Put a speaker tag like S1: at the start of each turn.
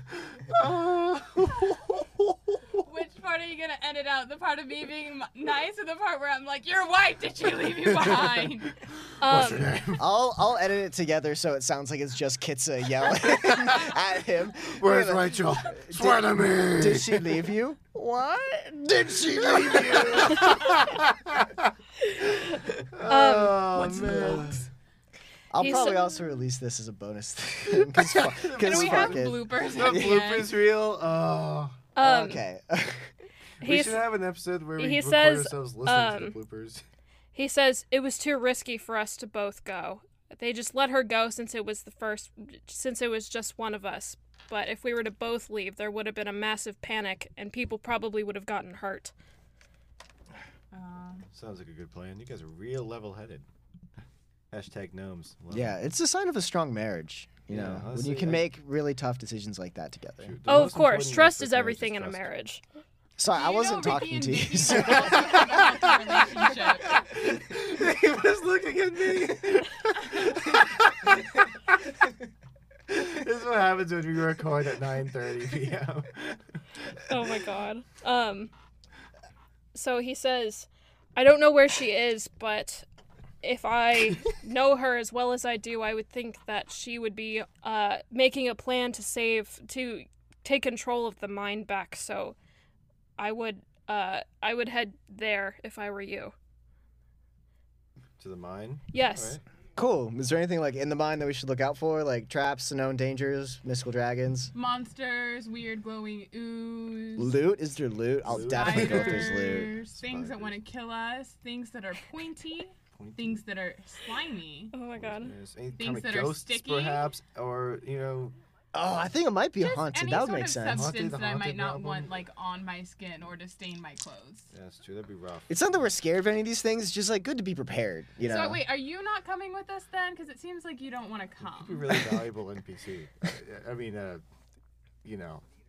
S1: part are you going to edit out? The part of me being m- nice or the part where I'm like, your wife, did she leave you behind?
S2: to. Um,
S3: I'll I'll edit it together so it sounds like it's just Kitsa yelling at him.
S4: Where's
S3: Wait a minute.
S4: Rachel? Swear to me.
S3: Did she leave you? What?
S4: Did she leave you? oh, man.
S3: I'll
S2: He's-
S3: probably also release this as a bonus thing. Cause, fu-
S1: Do
S3: 'cause
S1: we have
S3: fuck it.
S1: bloopers?
S4: The
S1: at the
S4: bloopers reel. Oh,
S2: um,
S3: okay.
S4: we
S2: He's,
S4: should have an episode where we
S2: he
S4: record
S2: says, um,
S4: ourselves listening to the bloopers.
S2: He says it was too risky for us to both go. They just let her go since it was the first, since it was just one of us. But if we were to both leave, there would have been a massive panic, and people probably would have gotten hurt.
S4: Sounds like a good plan. You guys are real level-headed. Hashtag gnomes. Love
S3: yeah,
S4: it.
S3: it's a sign of a strong marriage. You
S4: Yeah,
S3: know, when
S4: honestly,
S3: you can
S4: I-
S3: make really tough decisions like that together.
S4: Shoot, the
S2: oh, of
S4: most
S2: course,
S4: important
S2: trust
S4: word for
S2: is
S4: marriage
S2: everything in a
S4: trust.
S2: marriage.
S3: Sorry, I
S1: You know
S3: wasn't
S1: Ricky
S3: talking
S1: and
S3: to
S1: Vicky
S3: you.
S1: also have a healthy relationship.
S4: he was looking at me. this is what happens when we record at 9:30 p.m.
S2: oh my god. Um so he says, I don't know where she is, but if I know her as well as I do, I would think that she would be uh making a plan to save to take control of the mine back, so I would uh I would head there if I were you.
S4: to the mine.
S2: Yes.
S3: cool. Is there anything like in the mine that we should look out for, like traps, known dangers, mystical dragons?
S1: Monsters, weird glowing ooze.
S3: Loot? Is there loot? I'll
S4: Loot.
S3: definitely go if there's loot.
S1: Spiders, things that want to kill us, things that are pointy, things that are slimy.
S2: Oh my god.
S4: There's any
S1: Things
S4: kind of
S1: that are
S4: ghosts,
S1: sticky.
S4: perhaps, or you know,
S3: Oh, I think it might be a
S1: Just
S3: haunted.
S1: any
S3: That would
S1: sort
S3: make
S1: of
S3: sense.
S4: Haunted,
S1: substance
S4: the
S1: that I might
S4: haunted
S1: not
S4: album.
S1: want like on my skin or to stain my clothes.
S4: yeah, that's true. That'd be rough.
S3: It's not that we're scared of any of these things. It's just like good to be prepared. You know.
S1: So wait, are you not coming with us then? Because it seems like you don't want to
S4: It'd be
S1: come.
S4: really valuable NPC. I, I mean, uh, you know,